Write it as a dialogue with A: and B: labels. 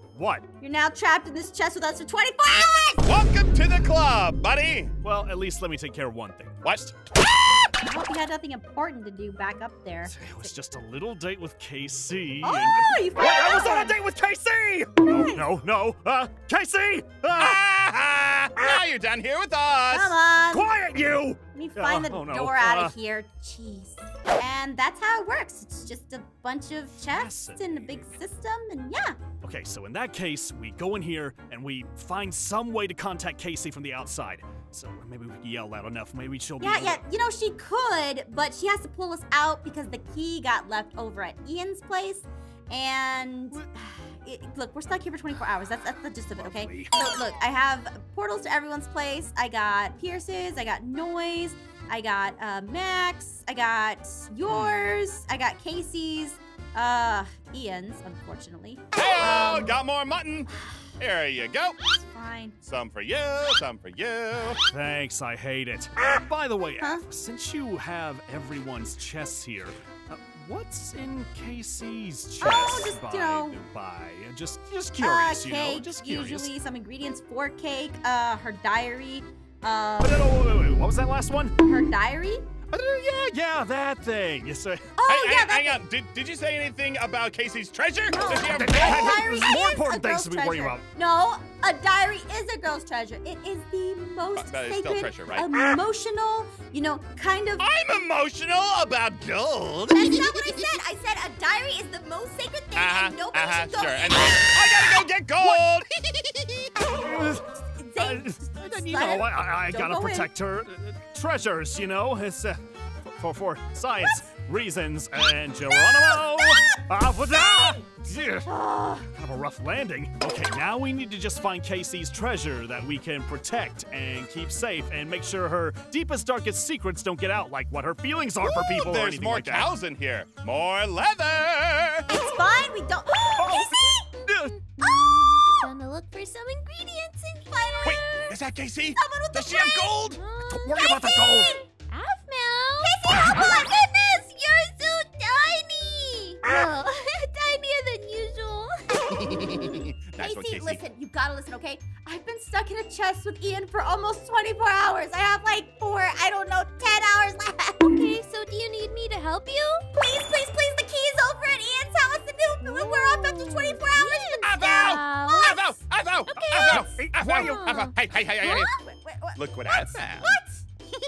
A: What?
B: You're now trapped in this chest with us for 24 hours!
C: Welcome to the club, buddy.
A: Well, at least let me take care of one thing.
C: What?
B: I hope you had nothing important to do back up there.
A: It was just a little date with KC.
B: Oh,
A: and-
B: you
A: Wait, I was on a date with KC! No, no, no. Uh, KC! Ah,
C: Ah, now you're down here with us.
B: Come on.
A: quiet you!
B: Let me find the
A: Oh, no.
B: door out
A: Uh.
B: of here. Jeez. And that's how it works. It's just a bunch of chests in a big system, and yeah.
A: Okay, so in that case, we go in here and we find some way to contact Casey from the outside. So maybe we can yell loud enough. Maybe she'll be.
B: Yeah, yeah. You know, she could, but she has to pull us out because the key got left over at Ian's place. And it, look, we're stuck here for 24 hours. That's that's the gist of it, okay? So look, I have portals to everyone's place. I got Pierce's. I got Noise. I got uh, Max. I got yours. I got Casey's. Uh, Ian's, unfortunately.
C: Hey,
B: Um,
C: got more mutton. Here you go.
B: It's fine.
C: Some for you, some for you.
A: Thanks, I hate it. By the way,
B: Huh?
A: Since you have everyone's chests here, Uh, what's in Casey's chest?
B: Oh, just, you know-
A: by? Just, just
B: Uh,
A: curious, you know, just curious.
B: usually some ingredients for cake, uh, her diary, uh,
A: But no, no, wait, wait, wait, what was that last one?
B: her diary?
A: Uh, yeah, yeah, that thing. Yes, uh,
B: Oh, yeah, that
C: hang on. Did, did you say anything about Casey's treasure?
B: No,
C: Does she have
B: a
A: Hey, hey, hey,
B: diary
A: more
B: is
A: important
B: a
A: things
B: girl's
A: to be worrying
B: treasure.
A: about.
B: No, a diary is a girl's treasure. It is the most
C: still
B: sacred,
C: treasure, right?
B: emotional, you know, kind of.
C: I'm emotional about gold.
B: That's not what I said. I said a diary is the most sacred thing,
C: Uh-huh,
B: and nobody
C: uh-huh,
B: should go.
C: sure. And I gotta go get gold.
B: Zane,
A: Uh,
B: just
A: you know, I, I, I gotta
B: go in.
A: protect her uh, treasures, you know? It's uh, for, for science reasons. And Geronimo! Ah, what- ah! Yeah,
B: Ah,
A: Kind of a rough landing. Okay, now we need to just find Casey's treasure that we can protect and keep safe and make sure her deepest, darkest secrets don't get out, like what her feelings are for people or
C: There's
A: anything
C: more
A: like that.
C: There's more cows in here. More leather.
B: it's fine. We don't. Casey!
A: Uh,
B: Oh!
D: Gonna look for some ingredients in here.
C: Wait, is that Casey?
B: Someone with
C: Does
B: the
C: she have
B: brain.
C: gold?
D: Um,
A: Worry about the gold.
D: Aphmau.
B: Casey, oh my goodness! You're so tiny!
D: Well, tinier than usual.
C: That's
B: Casey,
C: Casey.
B: listen, you gotta listen, okay? I've been stuck in a chest with Ian for almost 24 hours. I have like four, I don't know, 10 hours left.
D: Okay, so do you need me to help you?
B: Please, please, please, the key's over at Ian's house and we're up after 24 hours.
C: Avo!
D: Wow.
C: Avo! Avo! Avo!
A: Hey,
C: Avo!
A: why you-
C: Avo! Hey, hey, hey, hey, hey!
B: Wait, wait, what?
C: Look what I found.
B: What?